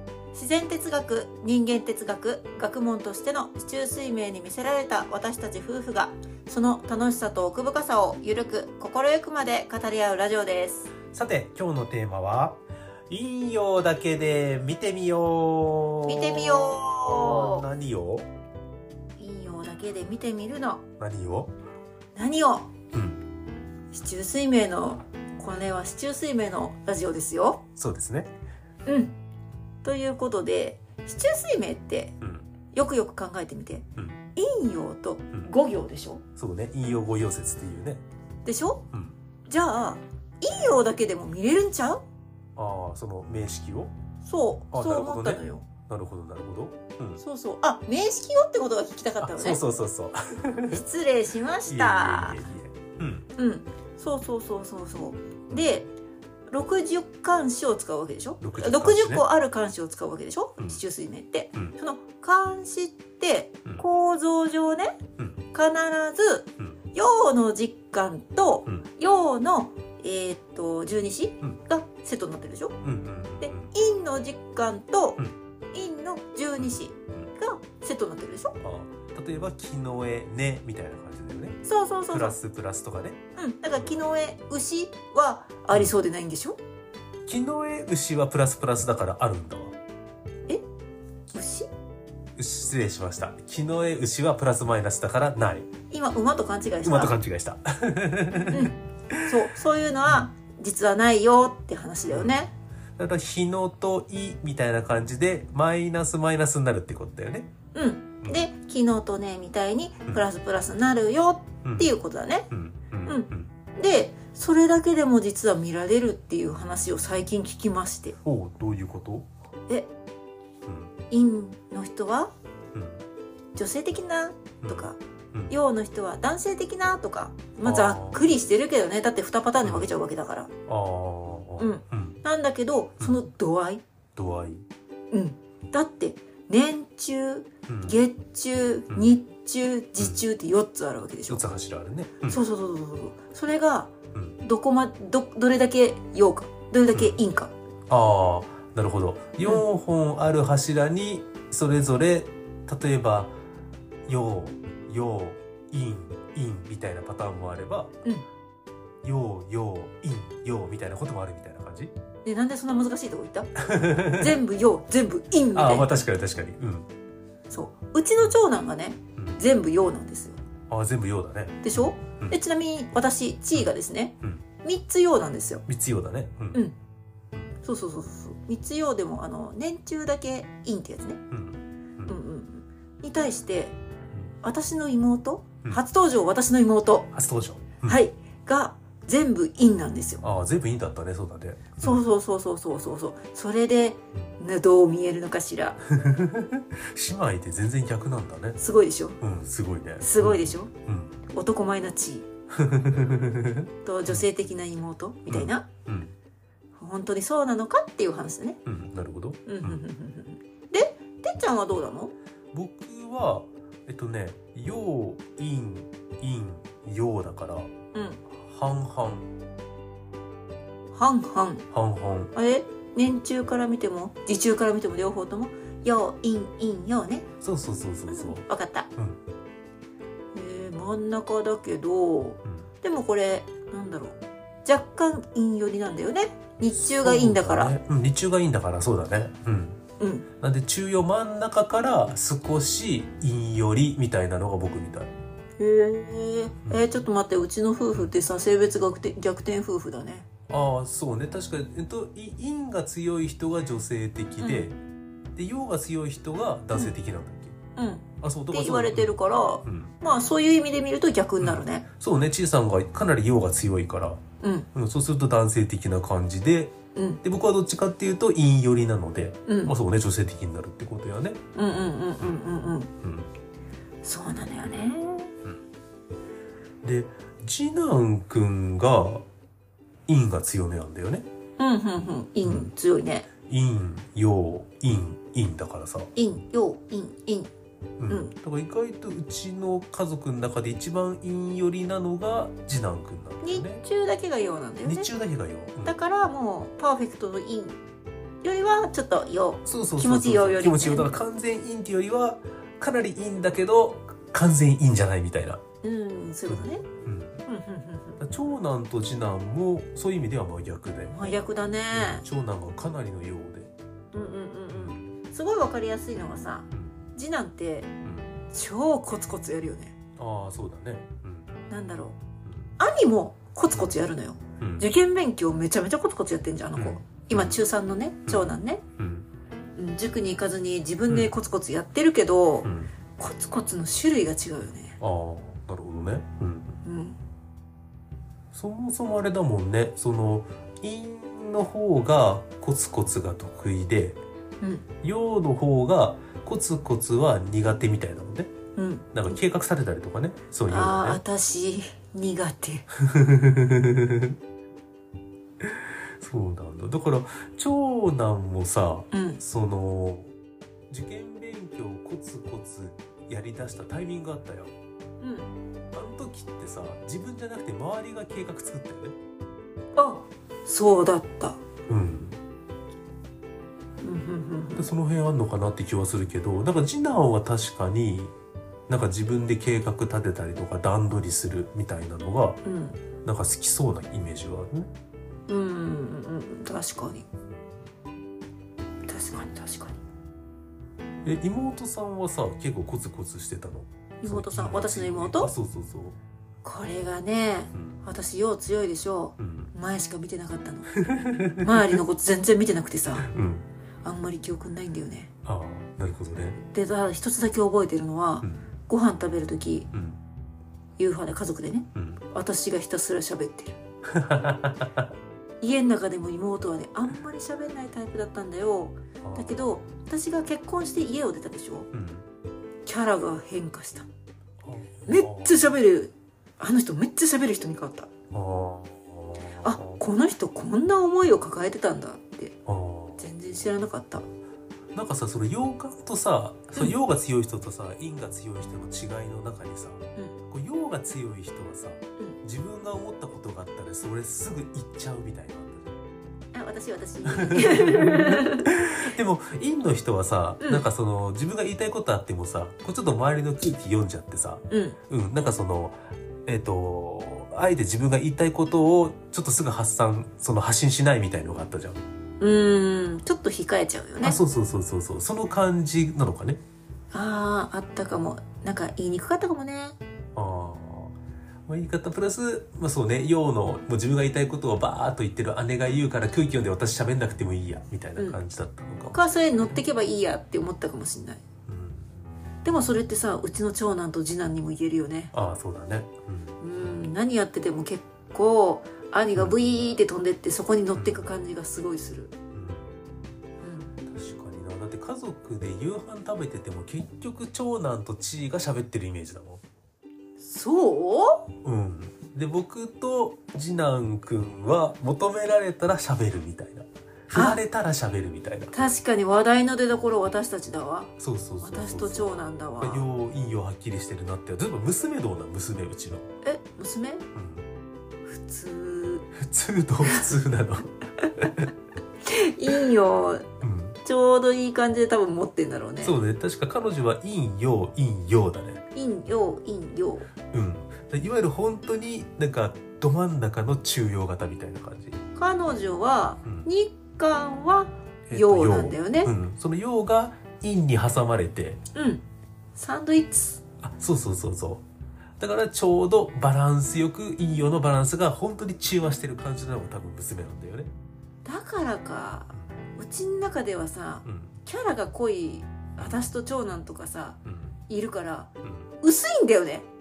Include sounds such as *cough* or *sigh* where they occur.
自然哲学人間哲学学問としての市中水明に魅せられた私たち夫婦がその楽しさと奥深さをゆるく心ゆくまで語り合うラジオですさて今日のテーマは「陰陽だけで見てみよう」見てみよう何を陰陽だけで見てみるの何を何をうん市中水明のこれは市中水明のラジオですよそうですねうんということで市中水明ってうんよくよく考えてみて、うん陰陽と五行でしょそうね陰陽五陽説っていうねでしょ、うんじゃあ陰陽だけでも見れるんちゃうああその名式をそうあそうなる思ほっどたねのよ、なるほどなるほどうんそうそうあ名式をってことが聞きたかったあのそねうそうそうそう失礼しいえいえいえまいしたえうんうんそうそうそうそうそうで60漢詩を使うわけでしょ60 60, 漢詩ね個ある漢詩を使うわけでしょうん四柱推命って、うんその漢詩ってうん構造上ね、うん必ずうん陽の実感とうん陽の、えーっと十二支うんがセットになってるでしょうんうんうんで陰の実感とうん陰の十二支がセットになってるでしょああ例えば「木の絵ね」みたいな感じだよねそうそうそうプそラうスプラスとかねうんだから木の絵牛はありそうでないんでしょ木の絵牛はプラスプラスだからあるんだわ牛牛失礼しました木の絵牛はプラスマイナスだからない今馬と勘違いした馬と勘違いしたうん、そうそういうのは実はないよって話だよねだから日のといみたいな感じでマイナスマイナスになるってことだよねうんで昨日とねみたいにプラスプラスになるようんっていうことだねうんうんううんんでそれだけでも実は見られるっていう話を最近聞きましておうどういうことえうん陰の人はうん女性的なうんとかうん陽の人は男性的なとかまああーざっくりしてるけどねだって2パターンに分けちゃうわけだからああうんうんなんだけどその度合い度合いうんだって年中うん月中うん日中時中って4つあるわけでしょ、四つ柱あるねうんそうそうそうそうそうそれがうんどこまどどれだけ陽かどれだけ陰か、ああなるほど4本ある柱にそれぞれ例えば「陽」「陽」「陰」「陰」みたいなパターンもあればうん「陽」「陽」「陰」「陽」みたいなこともあるみたいな感じでなんでそんな難しいとこ言った *laughs* 全部陽全部陰みあたあいまあな確かに確かにうん、そううちの長男がねうん、全部陽なんですよああ全部陽だねでしょ、うんでちなみに私地位がですね、うん3つ陽なんですよ三つ陽だねうんうんそうそうそうそう3つ陽でもあの年中だけ陰ってやつうんねうんうんうんに対して私の妹、うん初登場私の妹初登場、うんはい、が全部陰なんですよ。ああ全部陰だったねそうだね *laughs* そうそうそうそうそうそうそう。それで、ね、どう見えるのかしら。姉妹って全然逆なんだねすごいでしょ。うんすごいねすごいでししょ。ょ、うん男前な *laughs* 地うん、位と女性的な妹みたいな。うん本当にそうなのかっていう話だね。うんなるほどうんうんんうんうんうん。で、てっちゃんはどうなの？僕はえっとね陽陰陰陽だからうん。半々半々。半々あれ？年中から見ても時中から見ても両方とも陽陰陰陽ね。そうそうそうそうそう、んわかった。うんえー真ん中だけど。うん、でもこれなんだろう若干陰寄りなんだよね日中が陰だからうそうねうん、日中が陰だからそうだねうんんなんで中陽真ん中から少し陰よりみたいなのが僕みたいへーえーちょっと待ってうちの夫婦ってさ性別が逆転逆転夫婦だねああそうね確かに、えっと、い陰が強い人が女性的で、で陽が強い人が男性的なんだっうんっけ、あそうだてから言われてるからうん、まあそういう意味で見ると逆になるねそうねちいさんがかなり陽が強いから、うんうん、そうすると男性的な感じでうんで僕はどっちかっていうと陰寄りなので、うんまあそうね女性的になるってことやね、うんうんうんうんうんうんうそうなのよねん、で次男くんが陰が強めなんだよねうんうんうん陰強いね陰陽陰陰だからさ陰陽陰陰うんうんだから意外とうちの家族の中で一番陰寄りなのが次男くんなんだ日よね中だけが陽なんだよね日中だけがよ、うんだからもうパーフェクトの陰よりはちょっと陽そうそうそうそう気持ちよより気持ちよだから完全陰っていうよりはかなり陰だけど完全陰じゃないみたいな、うんそういうことねうん、だかうんうんら長男と次男もそういう意味では真逆で、うん真逆だねうん長男がかなりのようで、うんうんうんうんすごいわかりやすいのがさ次男ってうん、超コツコツやるよねああそうだねうんなんだろう兄もコツコツやるのようん受験勉強めちゃめちゃコツコツやってんじゃんあの子、うん今中3のね長男ね、うんうん塾に行かずに自分でコツコツやってるけど、うんコツコツの種類が違うよねああなるほどねうんうんそもそもあれだもんねその陰の方がコツコツが得意でうん陽の方がコツコツは苦手みたいなのねうんなんか計画されたりとかねそういうあのあね私苦手 *laughs* そうなんだだから長男もさうんその受験勉強をコツコツやりだしたタイミングがあったようんあの時ってさ自分じゃなくて周りが計画作ったよねあそうだったうんうんうんうんでその辺あんのかなって気はするけどなんか次男は確かになんか自分で計画立てたりとか段取りするみたいなのがうんなんか好きそうなイメージはあるね。うんうんうん確かに確かに確かえ妹さんはさ結構コツコツしてたのに妹さそイんメージ私の妹あそうそうそう。これがねうん私よう強いでしょうん前しか見てな *laughs* かったの周りのこと全然見てなくてさうん、あんまり記憶ないんだよねああなるほどね。でただ一つだけ覚えてるのは、うんご飯食べる時うん夕飯で家族でねうん。私がひたすら喋って *laughs* る家の中でも妹はねあんまり喋んないタイプだったんだよあだけど私が結婚して家を出たでしょうん、キャラが変化したあめっちゃ喋るあの人めっちゃ喋る人に変わったあーあこの人こんな思いを抱えてたんだってあー全然知らなかったなんかさその洋感とさそううん陽が強い人とさ陰が強い人の違いの中にさ、こう陽が強い人はさ、う自分が思ったことがあったらそれすぐ言っちゃうみたいなのあったじあ私 *laughs* 私ゃんでも陰の人はさ、うんなんかその自分が言いたいことあってもさこうちょっと周りの空気読んじゃってさうんうんなんかそのえっ、とあえて自分が言いたいことをちょっとすぐ発散その発信しないみたいのがあったじゃん、うーんちょっと控えちゃうよねあそうそうそうそうそうその感じなのかねあーあったかもなんか言いにくかったかもねああ、まあ、言い方プラス、まあ、そうね陽のもう自分が言いたいことをバーっと言ってる姉が言うから空気読んで私喋んなくてもいいやみたいな感じだったの僕か、はそれに乗ってけばいいやって思ったかもしんないうんでもそれってさうちの長男と次男にも言えるよねああそうだね、うん何やってても結構兄がブイーって飛んでってそこに乗ってく感じがすごいする、うんうん、確かになだって家族で夕飯食べてても結局長男と地位が喋ってるイメージだもんそううんで僕と次男くんは求められたら喋るみたいな振られたら喋るみたいな確かに話題の出どころ私たちだわそうそうそうそう私と長男だわ要因用はっきりしてるなって例えば娘どうなん娘うちの、え娘うん、普通普通どう普通 *laughs* なの、陰陽うん、ちょうどいい感じで多分持ってんだろうねそうね確か彼女は陰陽陰陽だね陰陽陰陽うんでいわゆる本当になんかど真ん中の中央型みたいな感じ、彼女はうん日韓はえっと陽なんだよね陽うん、その陽が陰に挟まれてうんサンドイッチあそうそうそうそうだからちょうどバランスよく陰陽のバランスが本当に中和してる感じなのが多分娘なんだよねだからかうちの中ではさうんキャラが濃い私と長男とかさうんいるからうん薄いんだよね